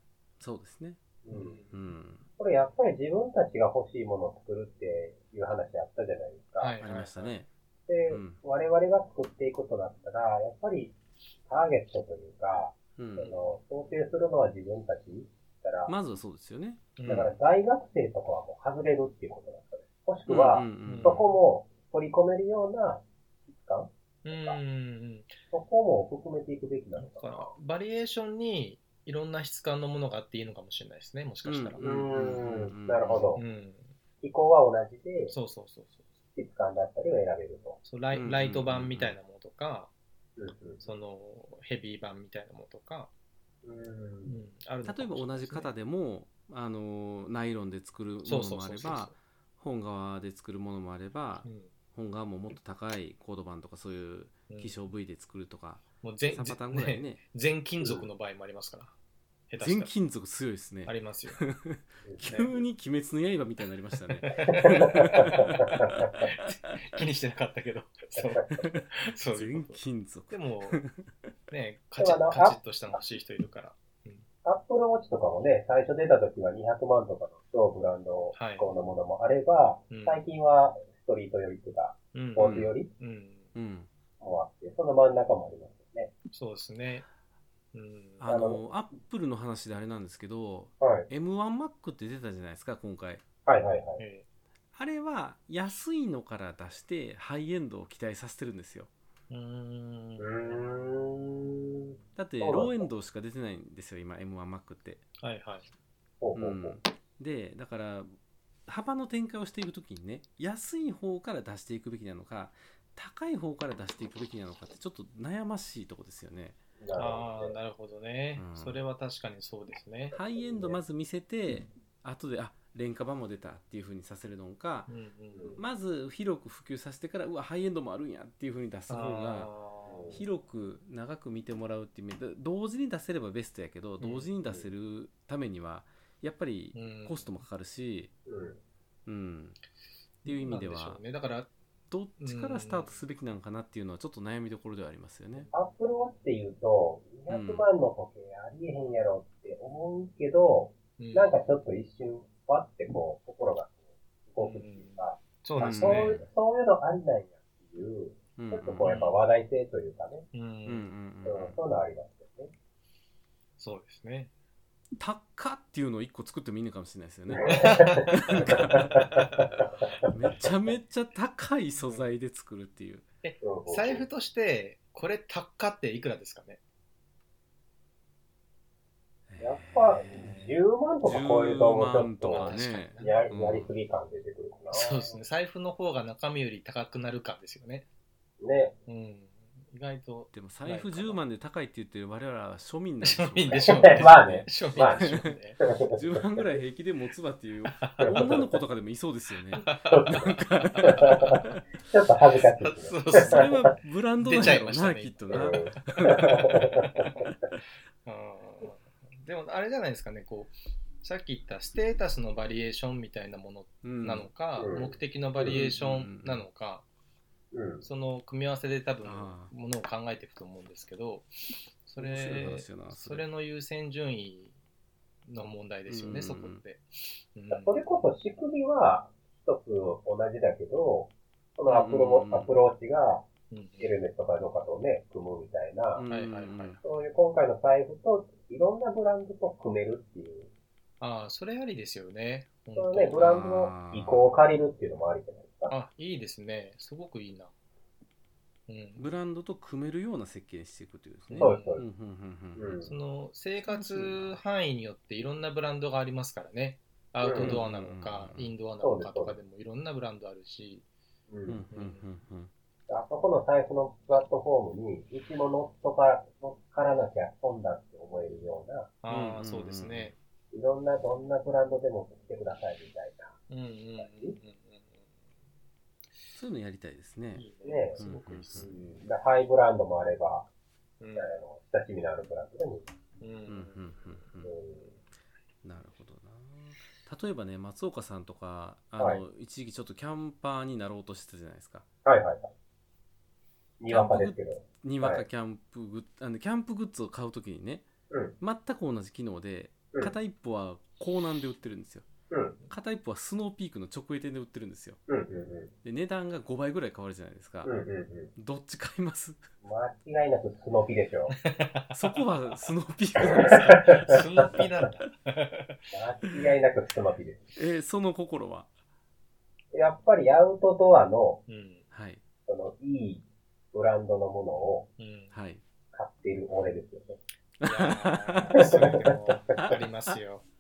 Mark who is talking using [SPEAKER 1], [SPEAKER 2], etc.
[SPEAKER 1] そうですね
[SPEAKER 2] うんうん
[SPEAKER 1] うん
[SPEAKER 2] これやっぱり自分たちが欲しいものを作るっていう話あったじゃないですか。
[SPEAKER 3] はい
[SPEAKER 1] ありましたね
[SPEAKER 2] で、
[SPEAKER 1] うん
[SPEAKER 2] 我々が作っていくことだったら、やっぱりターゲットというか、
[SPEAKER 1] うん
[SPEAKER 2] その想定するのは自分たちだから、
[SPEAKER 1] まずはそうですよね
[SPEAKER 3] うん
[SPEAKER 2] だから大学生とかはもう外れるっていうことなんですよね。もしくは、
[SPEAKER 1] うんうんうん
[SPEAKER 2] そこも取り込めるような質感、
[SPEAKER 3] うんうんうん
[SPEAKER 2] そこも含めていくべきなの
[SPEAKER 3] だ
[SPEAKER 2] か
[SPEAKER 3] か
[SPEAKER 2] な
[SPEAKER 3] ら。バリエーションにいろんな質感のものがあっていいのかもしれないですねもしかしたら。
[SPEAKER 1] う
[SPEAKER 2] う
[SPEAKER 1] うん
[SPEAKER 2] ー
[SPEAKER 1] うん
[SPEAKER 2] ん、なるほど
[SPEAKER 3] う。ん
[SPEAKER 2] 機構は同じで、
[SPEAKER 3] そうそうそうそう
[SPEAKER 2] 質感だったりを選べると。
[SPEAKER 3] そうライ,、
[SPEAKER 1] うん
[SPEAKER 3] ライト版みたいなものとか
[SPEAKER 2] うん
[SPEAKER 3] そのヘビー版みたいなものとか、
[SPEAKER 2] う
[SPEAKER 3] う
[SPEAKER 2] んうん
[SPEAKER 3] ん、あるのか
[SPEAKER 1] 例えば
[SPEAKER 3] もしれ
[SPEAKER 1] 同
[SPEAKER 3] ない
[SPEAKER 1] じ
[SPEAKER 3] ですね
[SPEAKER 1] 型でもあのナイロンで作るも
[SPEAKER 3] そう
[SPEAKER 1] の
[SPEAKER 3] そう
[SPEAKER 1] もあ
[SPEAKER 3] そ
[SPEAKER 1] れ
[SPEAKER 3] うそう
[SPEAKER 1] ば本革で作るものもあれば
[SPEAKER 3] うん
[SPEAKER 1] 本革ももっと高いコード版とかそういう
[SPEAKER 3] うん
[SPEAKER 1] 希少部位で作るとか
[SPEAKER 3] もう全
[SPEAKER 1] 3パターンぐらいね
[SPEAKER 3] 全金属の場合もありますから、下手し
[SPEAKER 1] 全
[SPEAKER 3] たら
[SPEAKER 1] 金属強いですね
[SPEAKER 3] あ りますよ。
[SPEAKER 1] 急に「鬼滅の刃」みたいになりましたね
[SPEAKER 3] 気にしてなかったけど。そう そうい
[SPEAKER 1] 全
[SPEAKER 3] うこと
[SPEAKER 1] 金属
[SPEAKER 3] でも、ね、カチッ
[SPEAKER 2] でもあの
[SPEAKER 3] カチッとしたの欲しい人いるから。
[SPEAKER 2] アップルウォッチとかもね、最初出た時は200万とかの超ブランド
[SPEAKER 3] はい
[SPEAKER 2] このものもあれば、
[SPEAKER 3] うん
[SPEAKER 2] 最近はストリート寄りっていうか、
[SPEAKER 3] うん
[SPEAKER 2] スポーツ寄り
[SPEAKER 3] うん、
[SPEAKER 1] うん
[SPEAKER 2] もあって、その真ん中もありますよね。
[SPEAKER 3] そうですね。うん、
[SPEAKER 1] あのアップルの話であれなんですけど
[SPEAKER 2] はい。
[SPEAKER 1] M1Mac って出たじゃないですか今回
[SPEAKER 2] はいはいはい。
[SPEAKER 3] え
[SPEAKER 1] あれは安いのから出してハイエンドを期待させてるんですよ
[SPEAKER 3] えうん
[SPEAKER 2] うーん。
[SPEAKER 1] だって
[SPEAKER 2] そうなんだ
[SPEAKER 1] ローエンドしか出てないんですよ今 M1Mac って
[SPEAKER 3] はいはい。
[SPEAKER 2] ほ
[SPEAKER 1] う
[SPEAKER 2] うほうほ
[SPEAKER 1] ん
[SPEAKER 2] う。、
[SPEAKER 1] でだから幅の展開をしていく時にね安い方から出していくべきなのか高い方から出していくべきなのかってちょっと悩ましいとこですよね
[SPEAKER 2] なる
[SPEAKER 3] あ
[SPEAKER 2] ほ
[SPEAKER 3] あ、
[SPEAKER 2] どね。
[SPEAKER 3] なるほどね、
[SPEAKER 1] うん
[SPEAKER 3] それは確かにそうですね。
[SPEAKER 1] ハイエンドまず見せて後であ廉価版も出たっていう風にさせるのか
[SPEAKER 3] うんうんうん、
[SPEAKER 1] まず広く普及させてからうわハイエンドもあるんやっていう風に出す方
[SPEAKER 3] あ
[SPEAKER 1] が広く長く見てもらうっていう意味で同時に出せればベストやけど
[SPEAKER 3] ん
[SPEAKER 1] 同時に出せるためにはやっぱり
[SPEAKER 3] ーうん
[SPEAKER 1] コストもかかるし、
[SPEAKER 2] うん
[SPEAKER 1] うん、っていう意味で
[SPEAKER 3] なんし
[SPEAKER 1] は
[SPEAKER 3] ょうね、だから、
[SPEAKER 1] どっちからスタートすべきなのかなっていうのはちょっと悩みどころではありますよね。
[SPEAKER 2] アップルウォッチって言うと、200万の時計ありえへんやろって思うけど、
[SPEAKER 3] うん
[SPEAKER 2] なんかちょっと一瞬、わってこう、心が動くっていうか、
[SPEAKER 3] そう
[SPEAKER 2] あ
[SPEAKER 3] です
[SPEAKER 2] そうい
[SPEAKER 3] ね。
[SPEAKER 2] うそういうのありなんやっていう、
[SPEAKER 1] うんう
[SPEAKER 2] ちょ
[SPEAKER 1] ん
[SPEAKER 2] っとこうやっぱ話題性というかね、
[SPEAKER 3] うん
[SPEAKER 1] うんうん
[SPEAKER 2] う
[SPEAKER 1] うん
[SPEAKER 2] ん、そういうのありますよね。
[SPEAKER 3] そうですね。
[SPEAKER 1] 高っっていうのを1個作ってもいいのかもしれないですよね。めちゃめちゃ高い素材で作るっていう。
[SPEAKER 2] うん
[SPEAKER 3] 財布として、これ、高っっていくらですかね
[SPEAKER 2] やっぱ、10万とか超えると思うち
[SPEAKER 1] 10
[SPEAKER 2] ょ
[SPEAKER 1] 万
[SPEAKER 2] っ
[SPEAKER 1] とか
[SPEAKER 2] と、
[SPEAKER 1] ね。
[SPEAKER 2] やや
[SPEAKER 1] うん
[SPEAKER 2] りすぎ感出てくるかな。
[SPEAKER 3] そうですね。財布の方が中身より高くなる感ですよね。
[SPEAKER 2] ね。。
[SPEAKER 3] うん。意外と
[SPEAKER 1] でも財布10万で高いって言ってる我々は庶民なんでしょ
[SPEAKER 3] 庶民で
[SPEAKER 1] し
[SPEAKER 3] しょうね
[SPEAKER 2] まあね
[SPEAKER 3] 庶民でしょうね。
[SPEAKER 1] 10万ぐらい平気で持つわっていう 女の子とかでもいそうですよねなんか
[SPEAKER 2] ちょっと恥ずかしいです
[SPEAKER 3] そ
[SPEAKER 2] ね。
[SPEAKER 3] うです
[SPEAKER 1] そ れ
[SPEAKER 3] ね。
[SPEAKER 1] はブランドなんだろう
[SPEAKER 3] 出ちゃいました
[SPEAKER 1] な、
[SPEAKER 3] ね
[SPEAKER 1] きっと
[SPEAKER 2] う
[SPEAKER 1] な。
[SPEAKER 2] ん
[SPEAKER 3] うんでもあれじゃないですかね、こう、さっき言ったステータスのバリエーションみたいなもの
[SPEAKER 1] うん
[SPEAKER 3] なのか、
[SPEAKER 2] うん
[SPEAKER 3] 目的のバリエーションなのか、
[SPEAKER 2] うん
[SPEAKER 3] その組み合わせで多分
[SPEAKER 1] あ
[SPEAKER 3] ものを考えていくと思うんですけど、そ
[SPEAKER 1] 面白い
[SPEAKER 3] れ
[SPEAKER 1] 話やなそ
[SPEAKER 3] そ
[SPEAKER 1] れ
[SPEAKER 3] れの優先順位の問題ですよ
[SPEAKER 1] うん
[SPEAKER 3] ね、そこって。うん
[SPEAKER 2] それこそ仕組みは一つ同じだけど、そのアプロ,、
[SPEAKER 1] うん
[SPEAKER 2] アプローチが
[SPEAKER 3] うん
[SPEAKER 2] エルメットかどうかとね、組むみたいな、
[SPEAKER 1] うん
[SPEAKER 3] はいはいはい
[SPEAKER 2] そういう今回の財布といろんなブランドと組めるっていう、
[SPEAKER 3] ああ、それありですよね。本
[SPEAKER 2] その
[SPEAKER 3] 当
[SPEAKER 2] ね、ブランドの意向を借りるっていうのもありじゃないですか。
[SPEAKER 3] あ、いいですね。すごくいいな。うん。
[SPEAKER 1] ブランドと組めるような設計にしていくということですね。
[SPEAKER 2] そうです、そううんで
[SPEAKER 1] うん
[SPEAKER 2] す。うん
[SPEAKER 3] その生活範囲によっていろんなブランドがありますからね。アウトドアなのか、
[SPEAKER 1] うん
[SPEAKER 3] インドアなのかとかでもいろんなブランドあるし。
[SPEAKER 2] う
[SPEAKER 1] うんうん
[SPEAKER 2] ん
[SPEAKER 1] うんうん
[SPEAKER 2] あそこの財布のプラットフォームに、うちも乗っとか乗っからなきゃ損だって思えるような、
[SPEAKER 1] うんうんうん
[SPEAKER 3] ああ、そうですね。
[SPEAKER 2] いろんなどんなブランドでも来てくださいみたいな。
[SPEAKER 3] うんうんうんうんうん
[SPEAKER 1] そういうのやりたいです
[SPEAKER 3] うん。
[SPEAKER 1] ね。
[SPEAKER 3] いい
[SPEAKER 2] ね
[SPEAKER 3] ね。すごくいいっす
[SPEAKER 2] う
[SPEAKER 3] ね。
[SPEAKER 2] ん、だハイブランドもあれば、
[SPEAKER 3] うん
[SPEAKER 2] あの親しみのあるブランドでもいい。
[SPEAKER 3] うん
[SPEAKER 1] うんうんうんうん
[SPEAKER 2] う
[SPEAKER 1] なるほどな。例えばね、松岡さんとか、あ
[SPEAKER 2] はい
[SPEAKER 1] の一時期ちょっとキャンパーになろうとしてたじゃないですか。
[SPEAKER 2] んはいはいはい。にわかですけど。
[SPEAKER 1] にわ
[SPEAKER 2] は
[SPEAKER 1] か
[SPEAKER 2] い
[SPEAKER 1] キャンプグッズ、あのキャンプグッズを買うときにね、
[SPEAKER 2] うん
[SPEAKER 1] 全く同じ機能で、
[SPEAKER 2] うん
[SPEAKER 1] 片一方は港南で売ってるんですよ。
[SPEAKER 2] うん、
[SPEAKER 1] 片一方はスノーピークの直営店で売ってるんですよ。
[SPEAKER 2] うん、うん、
[SPEAKER 1] で値段が5倍ぐらい変わるじゃないですか、
[SPEAKER 2] うん。うん、う
[SPEAKER 1] どっち買います
[SPEAKER 2] ん。間違いなくスノピでしょ。
[SPEAKER 1] そこはスノーピークなんですか
[SPEAKER 3] スノピなんだ。
[SPEAKER 2] 間違いなくスノピで
[SPEAKER 1] えーその心は
[SPEAKER 2] す。やっぱりアウトドアの、
[SPEAKER 3] うん。
[SPEAKER 1] はい
[SPEAKER 2] その、いいブランドのものを
[SPEAKER 3] うん。い
[SPEAKER 1] はい
[SPEAKER 2] 買っている俺ですよね。
[SPEAKER 3] やーそれでもありますよ。